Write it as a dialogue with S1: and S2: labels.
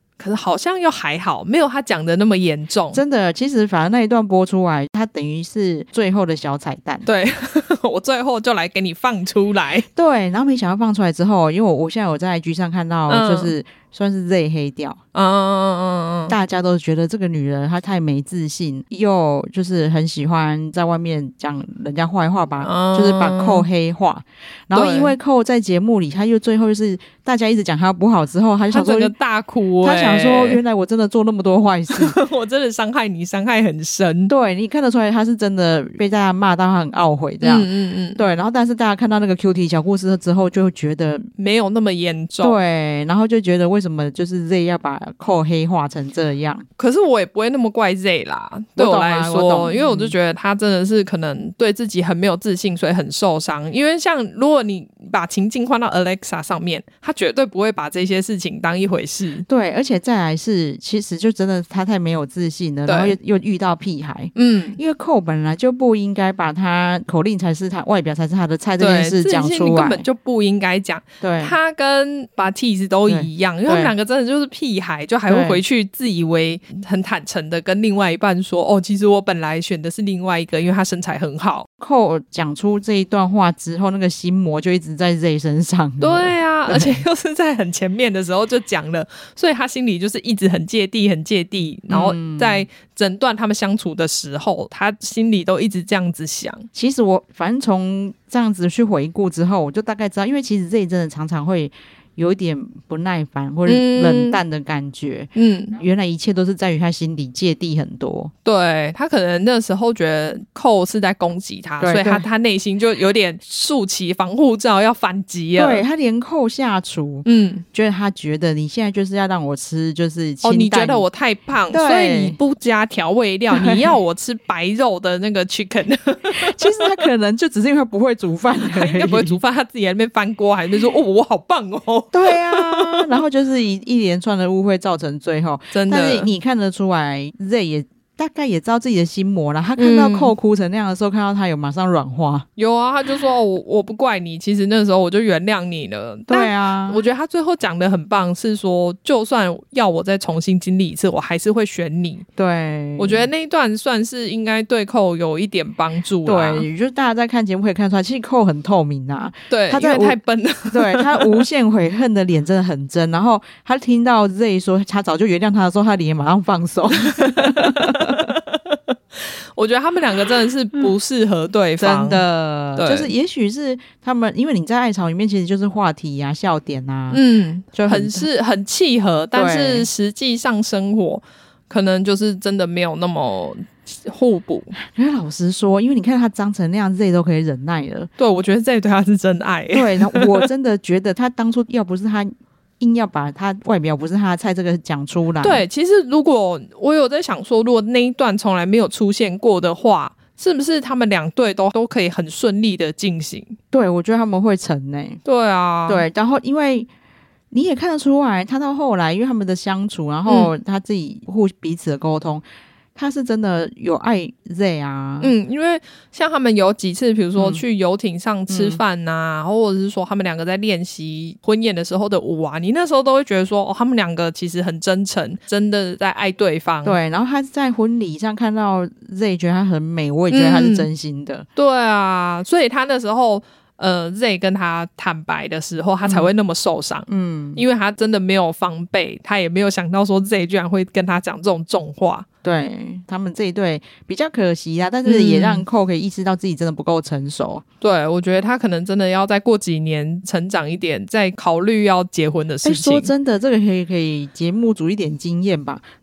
S1: 可是好像又还好，没有他讲的那么严重。
S2: 真的，其实反而那一段播出来，它等于是最后的小彩蛋。
S1: 对 我最后就来给你放出来。
S2: 对，然后没想到放出来之后，因为我我现在有在 IG 上看到，
S1: 嗯
S2: 就是、算是 Z 黑掉，
S1: 嗯嗯嗯嗯嗯，
S2: 大家都觉得这个女人她太没自信，又就是很喜欢在外面讲人家坏话吧，
S1: 嗯
S2: 就是把扣黑化。然后
S1: 对
S2: 因为扣在节目里，她又最后就是大家一直讲她不好之后，她就
S1: 他
S2: 想
S1: 整个
S2: 说。
S1: 大哭、
S2: 她
S1: 欸，
S2: 想 说，原来我真的做那么多坏事，
S1: 我真的伤害你，伤害很深。
S2: 对你看得出来，她是真的被大家骂到，她很懊悔这样。
S1: 嗯嗯嗯，
S2: 对，然后但是大家看到那个 Q T 小故事之后，就会觉得
S1: 没有那么严重。
S2: 对，然后就觉得为什么就是 Z 要把扣黑化成这样？
S1: 可是我也不会那么怪 Z 啦，对
S2: 我懂啊
S1: 来
S2: 我
S1: 说，
S2: 懂
S1: 因为我就觉得他真的是可能对自己很没有自信，所以很受伤。因为像如果你把情境换到 Alexa 上面，他绝对不会把这些事情当一回事。
S2: 对，而且再来是，其实就真的他太没有自信了，然后又
S1: 对
S2: 又遇到屁孩。
S1: 嗯，
S2: 因为寇本来就不应该把他口令才是他外表才是他的菜这件
S1: 对，
S2: 事
S1: 这件
S2: 讲
S1: 事
S2: 出
S1: 你根
S2: 来
S1: 本，就不应该讲。
S2: 对，
S1: 他跟 Batis 都一样，因为他们两个真的就是屁孩，就还会
S2: 对
S1: 回去自以为很坦诚的跟另外一半说：“哦，其实我本来选的是另外一个，因为他身材很好。”
S2: 寇讲出这一段话之后，那个心魔就一直在 Z 身上。
S1: 对啊，
S2: 对
S1: 而且又是在很前面的时候就讲了， 所以他心里就是一直很芥蒂，很芥蒂。然后在整段他们相处的时候，他心里都一直这样子想。
S2: 其实我反正从这样子去回顾之后，我就大概知道，因为其实 Z 真的常常会有一点不耐烦或者
S1: 嗯
S2: 冷淡的感觉。
S1: 嗯，
S2: 原来一切都是在于他心里芥蒂很多，
S1: 对他可能那时候觉得寇是在攻击他，
S2: 对
S1: 所以他
S2: 对
S1: 他内心就有点竖起防护罩要反击了。
S2: 对，他连扣下厨，
S1: 嗯，
S2: 就是他觉得你现在就是要让我吃，就是清
S1: 哦，
S2: 淡
S1: 你觉得我太胖，
S2: 对
S1: 所以你不加调味料，你要我吃白肉的那个 chicken，
S2: 其实他可能就只是因为他不会煮饭
S1: 他
S2: 而已，
S1: 应该不会煮饭，他自己在那边翻锅，还在那边说哦，我好棒哦，
S2: 对啊，然后就是一一连串的误会造成最后，
S1: 真
S2: 但是
S1: 的。
S2: 你看得出来，Z 也大概也知道自己的心魔了。他看到
S1: 嗯
S2: 寇哭成那样的时候，看到他有马上软化。
S1: 有啊，他 就说、哦、我我不怪你，其实那时候我就原谅你了。
S2: 对啊，
S1: 我觉得他最后讲的很棒，是说就算要我再重新经历一次，我还是会选你。
S2: 对，
S1: 我觉得那一段算是应该对寇有一点帮助啦。
S2: 对，就是大家在看节目可以看出来，其实寇很透明啊。
S1: 对，
S2: 他
S1: 因
S2: 在
S1: 为
S2: 我
S1: 太笨了，
S2: 对他无限悔恨的脸真的很真。然后他听到 Z 说他早就原谅他的时候，他脸马上放松，
S1: 我觉得他们两个真的是不适合对方。
S2: 真，的，
S1: 对
S2: 就是也许是他们，因为你在爱巢里面其实就是话题啊、笑点啊，
S1: 嗯，
S2: 就
S1: 很是很契合，但是
S2: 对
S1: 实际上生活可能就是真的没有那么互补。
S2: 可是老实说，因为你看他脏成那样，Z 都可以忍耐 了。
S1: 对，我觉得这对他是真爱、欸。
S2: 对，然后我真的觉得他当初要不是他硬要把他外表不是他的菜这个讲出来，
S1: 对，其实如果我有在想说，如果那一段从来没有出现过的话，是不是他们两队都都可以很顺利的进行？
S2: 对，我觉得他们会成呢、
S1: 对啊，，
S2: 对，然后因为。你也看得出来，他到后来，因为他们的相处，然
S1: 嗯
S2: 后他自己互彼此的沟通，他是真的有爱 Z 啊，
S1: 嗯，因为像他们有几次，比如说
S2: 嗯
S1: 去游艇上吃饭呐、或者是说他们两个在练习婚宴的时候的舞啊，你那时候都会觉得说，哦，他们两个其实很真诚，真的在爱对方。
S2: 对。然后他在婚礼上看到 Z，觉得他很美，我也觉得
S1: 嗯
S2: 他是真心的，
S1: 对啊，所以他那时候，呃，Z 跟他坦白的时候，他才会那么受伤。
S2: 嗯，
S1: 因为他真的没有防备，他也没有想到说 Z 居然会跟他讲这种重话。
S2: 对他们这一对比较可惜啊，但是也让
S1: 嗯
S2: 寇可以意识到自己真的不够成熟。
S1: 对，我觉得他可能真的要再过几年成长一点，再考虑要结婚的
S2: 哎、
S1: 事情。
S2: 说真的，这个可以可以节目组一点经验吧，